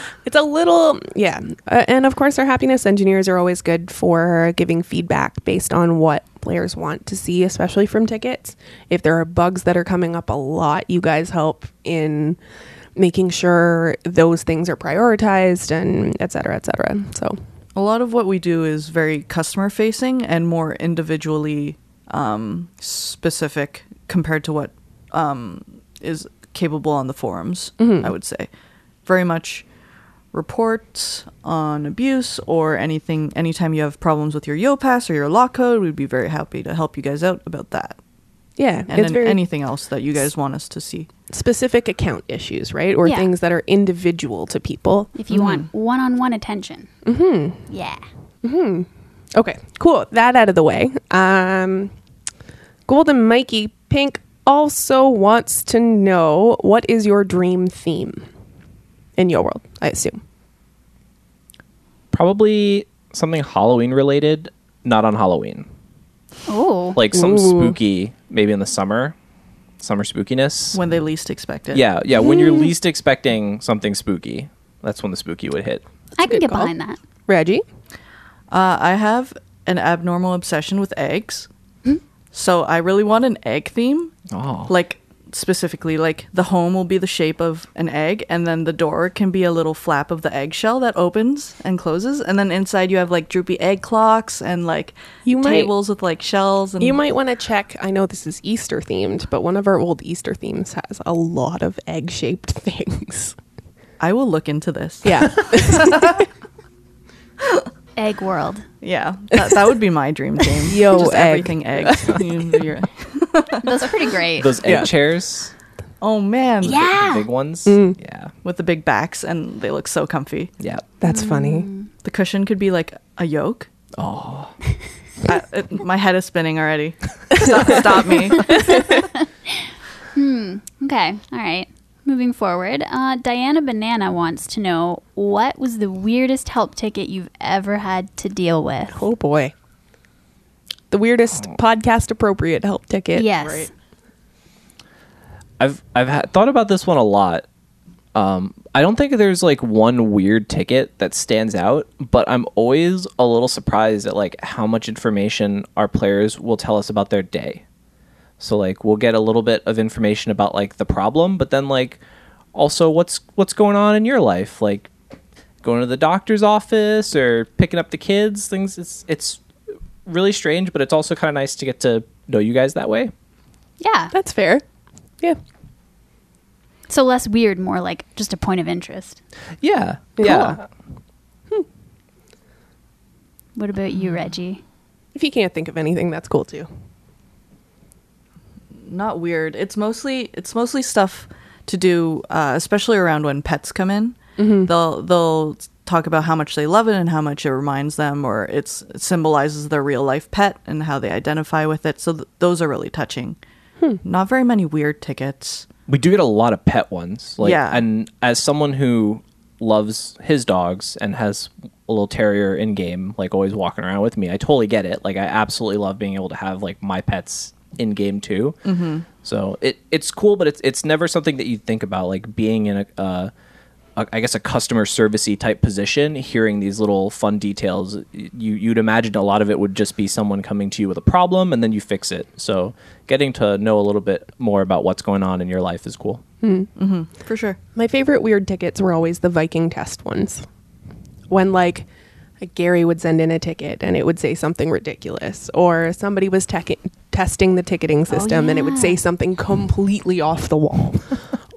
It's a little, yeah. Uh, and of course, our happiness engineers are always good for giving feedback based on what players want to see, especially from tickets. If there are bugs that are coming up a lot, you guys help in making sure those things are prioritized and et cetera, et cetera. So, A lot of what we do is very customer facing and more individually um, specific compared to what um, is capable on the forums, Mm-hmm. I would say. Very much reports on abuse or anything, anytime you have problems with your YoPass or your lock code, we'd be very happy to help you guys out about that. yeah, And it's then very anything else that you guys want us to see. specific account issues, right? Or Yeah. things that are individual to people. if you want Hmm. one on one attention. Mm-hmm. Yeah. Okay, cool. That out of the way. Um, Golden Mikey Pink also wants to know what is your dream theme in your world, I assume. Probably something Halloween related, not on Halloween. Oh. Like some Ooh. spooky, maybe in the summer, summer spookiness. When they least expect it. yeah, yeah, when you're least expecting something spooky, that's when the spooky would hit. I can good get call. behind that. Reggie? Uh, I have an abnormal obsession with eggs. Hmm? So I really want an egg theme. Oh. Like, specifically, like the home will be the shape of an egg, and then the door can be a little flap of the eggshell that opens and closes. And then inside you have like droopy egg clocks and like You might- tables with like shells. And You might want to check. I know this is Easter themed, but one of our old Easter themes has a lot of egg shaped things. I will look into this. Yeah. Egg World. Yeah. That, that would be my dream theme. Yo, Just egg. everything eggs. You're- Those are pretty great. Those egg Yeah. chairs, oh, man. the- Yeah. the big ones. Yeah. With the big backs, and they look so comfy. Yeah. That's Hmm. funny. The cushion could be like a yoke. Oh. I, it, my head is spinning already. Stop, stop me. Okay. All right. Moving forward, uh, Diana Banana wants to know what was the weirdest help ticket you've ever had to deal with? Oh boy. The weirdest podcast appropriate help ticket. yes. right. I've I've ha- thought about this one a lot. Um, I don't think there's like one weird ticket that stands out, but I'm always a little surprised at like how much information our players will tell us about their day. So like we'll get a little bit of information about like the problem, but then like also what's what's going on in your life, like going to the doctor's office or picking up the kids, things it's it's really strange, but it's also kind of nice to get to know you guys that way. Yeah. That's fair. Yeah. So less weird, more like just a point of interest. Yeah. Yeah. What about you, Hmm. Reggie? If you can't think of anything, that's cool too. Not weird. It's mostly it's mostly stuff to do, uh, especially around when pets come in. They'll they'll talk about how much they love it and how much it reminds them, or it's it symbolizes their real life pet and how they identify with it. So th- those are really touching. Not very many weird tickets. we do get a lot of pet ones like Yeah. and as someone who loves his dogs and has a little terrier in game like always walking around with me i totally get it like i absolutely love being able to have like my pets in game too mm-hmm. so it it's cool but it's it's never something that you think about like being in a uh, a, I guess a customer servicey type position, hearing these little fun details, y- you you'd imagine a lot of it would just be someone coming to you with a problem and then you fix it. So getting to know a little bit more about what's going on in your life is cool. for sure. My favorite weird tickets were always the Viking test ones. When like Gary would send in a ticket and it would say something ridiculous, or somebody was tech- testing the ticketing system and it would yeah. say something completely off the wall.